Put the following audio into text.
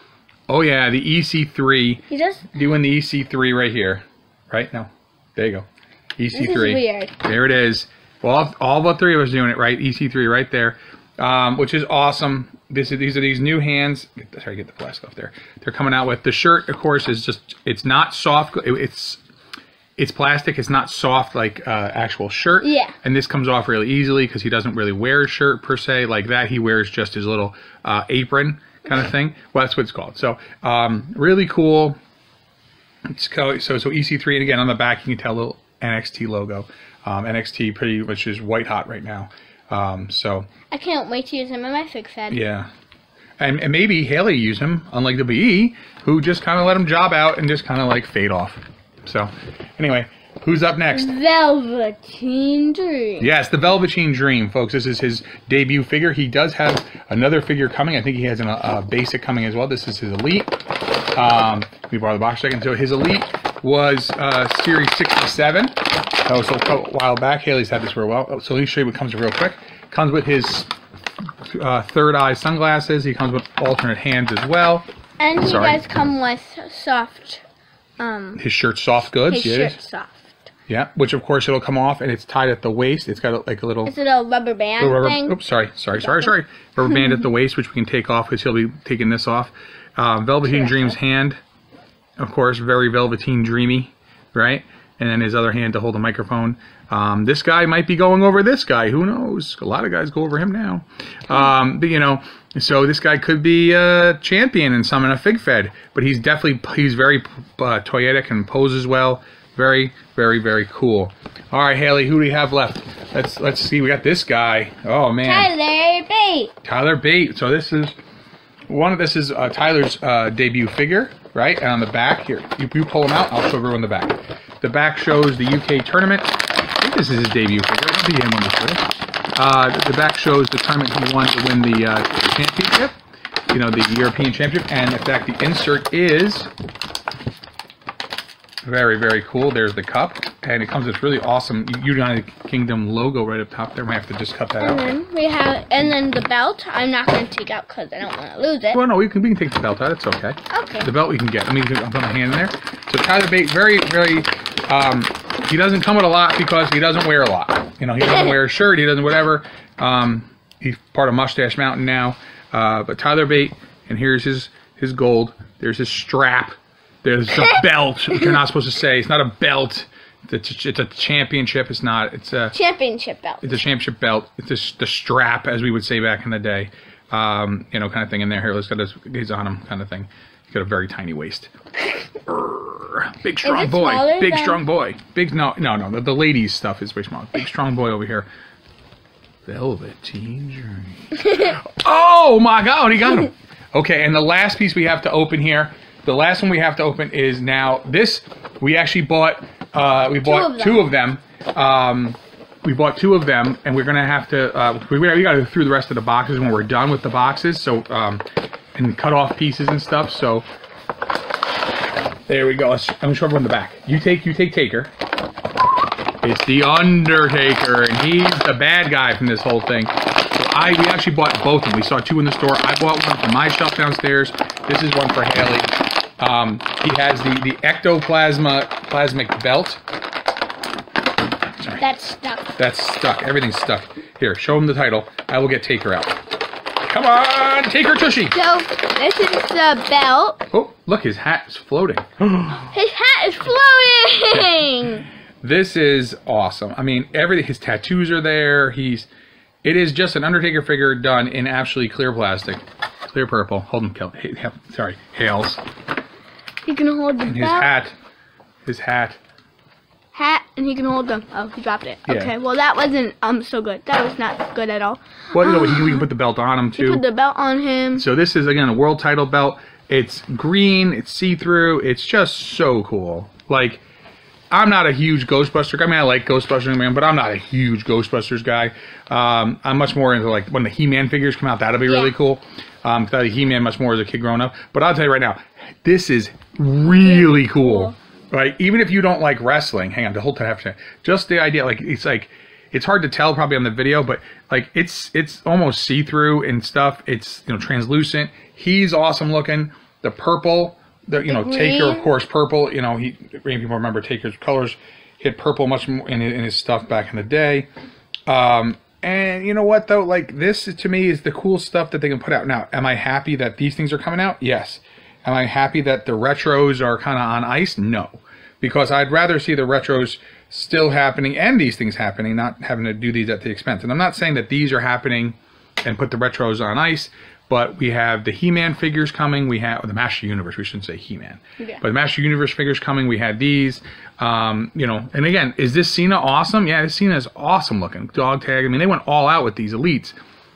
oh yeah, the EC3, He just doing the EC3 right here. Right? No. There you go. EC3. this is weird. There it is. Well, all, all but three of us doing it right. EC3 right there, um, which is awesome. This these are these new hands. Sorry, get the plastic off there. They're coming out with the shirt. Of course, is just it's not soft. It- it's it's plastic. It's not soft like uh, actual shirt. Yeah. And this comes off really easily because he doesn't really wear a shirt per se like that. He wears just his little uh, apron kind of thing. Well, that's what it's called. So um, really cool. It's so so EC3, and again on the back you can tell a little NXT logo. Um, NXT pretty much is white hot right now. Um, so I can't wait to use him in my fig fed. yeah, and, and maybe Haley use him, unlike the BE, who just kind of let him job out and just kind of like fade off. So anyway, who's up next? Velveteen Dream. Yes, the Velveteen Dream, folks. This is his debut figure. He does have another figure coming. I think he has an, a basic coming as well. This is his Elite. Um, let me borrow the box a second. So his Elite was uh, Series 67. Oh, so a while back. Haley's had this for a while. So let me show you what comes with real quick. Comes with his uh, third eye sunglasses. He comes with alternate hands as well. And he Sorry. does come with soft, um, His shirt's soft goods. his shirt soft. Yeah, which of course it'll come off and it's tied at the waist. It's got a, like a little It's a little rubber band rubber. thing. Oops, sorry, sorry, sorry, sorry. Rubber band at the waist, which we can take off because he'll be taking this off. Uh, Velveteen Dream's hand, of course, very Velveteen Dreamy, right? And then his other hand to hold the microphone. Um, this guy might be going over this guy. Who knows? A lot of guys go over him now. Um, but you know, so this guy could be a champion in some in a fig fed. But he's definitely he's very uh, toyetic and poses well. Very, very, very cool. All right, Haley, who do we have left? Let's let's see. We got this guy. Oh man. Tyler Bate. Tyler Bate. So this is one of this is uh, Tyler's uh, debut figure, right? And on the back here, you, you pull him out. I'll show everyone the back. The back shows the UK tournament. I think this is his debut figure. I. Uh, the- back shows the tournament he won to win the, uh, championship. You know, the European championship. And in fact, the insert is very, very cool. There's the cup, and it comes with really awesome United Kingdom logo right up top there. Might have to just cut that And out. then we have, and then the belt. I'm not going to take out because I don't want to lose it. Well, no, we can we can take the belt out. It's okay. Okay. The belt we can get. Let me I'll put my hand in there. So Tyler Bate, very very. Um, he doesn't come with a lot because he doesn't wear a lot. You know, he doesn't wear a shirt. He doesn't whatever. Um, he's part of Mustache Mountain now. Uh, but Tyler Bate, and here's his his gold. There's his strap. There's a belt, which you're not supposed to say. It's not a belt. It's a, it's a championship. It's not. It's a Championship belt. it's a championship belt. It's just the strap, as we would say back in the day. Um, you know, kind of thing in there. Here, let's got his, he's on him, kind of thing. He's got a very tiny waist. Urgh. Big strong boy. Big than- strong boy. Big no no no. The, the ladies stuff is way smaller. Big strong boy over here. Velveteen Dream. oh my God! He got him. Okay, and the last piece we have to open here. The last one we have to open is now this. We actually bought. Uh, we bought of them. two of them. Um, we bought two of them, and we're gonna have to. Uh, we we got to go through the rest of the boxes when we're done with the boxes. So um, and cut off pieces and stuff. So there we go. Let's, I'm gonna show everyone the back. You take you take Taker. It's the Undertaker, and he's the bad guy from this whole thing. So I we actually bought both of them. We saw two in the store. I bought one for my shelf downstairs. This is one for Haley. Um, he has the the ectoplasma plasmic belt. Sorry. That's stuck. That's stuck. Everything's stuck. Here, show him the title. I will get Taker out. Come on, Taker Tushy. So this is the belt. Oh, look, his hat is floating. His hat is floating. this is awesome. I mean, everything. His tattoos are there. He's. It is just an Undertaker figure done in absolutely clear plastic, clear purple. Hold him, Kel. Hey, sorry, Hales. He can hold the His belt, hat. His hat. hat, and he can hold them. Oh, he dropped it. Yeah. Okay, well that wasn't um so good. That was not good at all. Well, you know, he, we can put the belt on him too. Put the belt on him. So this is again a world title belt. It's green, it's see-through, it's just so cool. Like I'm not a huge Ghostbuster guy. I mean, I like Ghostbusters, man, but I'm not a huge Ghostbusters guy. Um, I'm much more into like when the He-Man figures come out. That'll be really cool. Um, I thought He-Man much more as a kid growing up. But I'll tell you right now, this is really cool. cool. Right? Even if you don't like wrestling, hang on, the whole time, just the idea, like it's like it's hard to tell probably on the video, but like it's it's almost see through and stuff. It's you know translucent. He's awesome looking. The purple, the you know Taker of course purple. You know he many people remember Taker's colors hit purple much more in, in his stuff back in the day. Um, and you know what though, like this to me is the cool stuff that they can put out. Now, am I happy that these things are coming out? Yes. Am I happy that the retros are kind of on ice? No, because I'd rather see the retros still happening and these things happening, not having to do these at the expense. And I'm not saying that these are happening and put the retros on ice, but we have the He-Man figures coming. We have the Master Universe. We shouldn't say He-Man, Yeah. but the Master Universe figures coming. We had these. Um, you know, and again, is this Cena awesome? Yeah, this Cena is awesome looking. Dog tag. I mean, they went all out with these elites.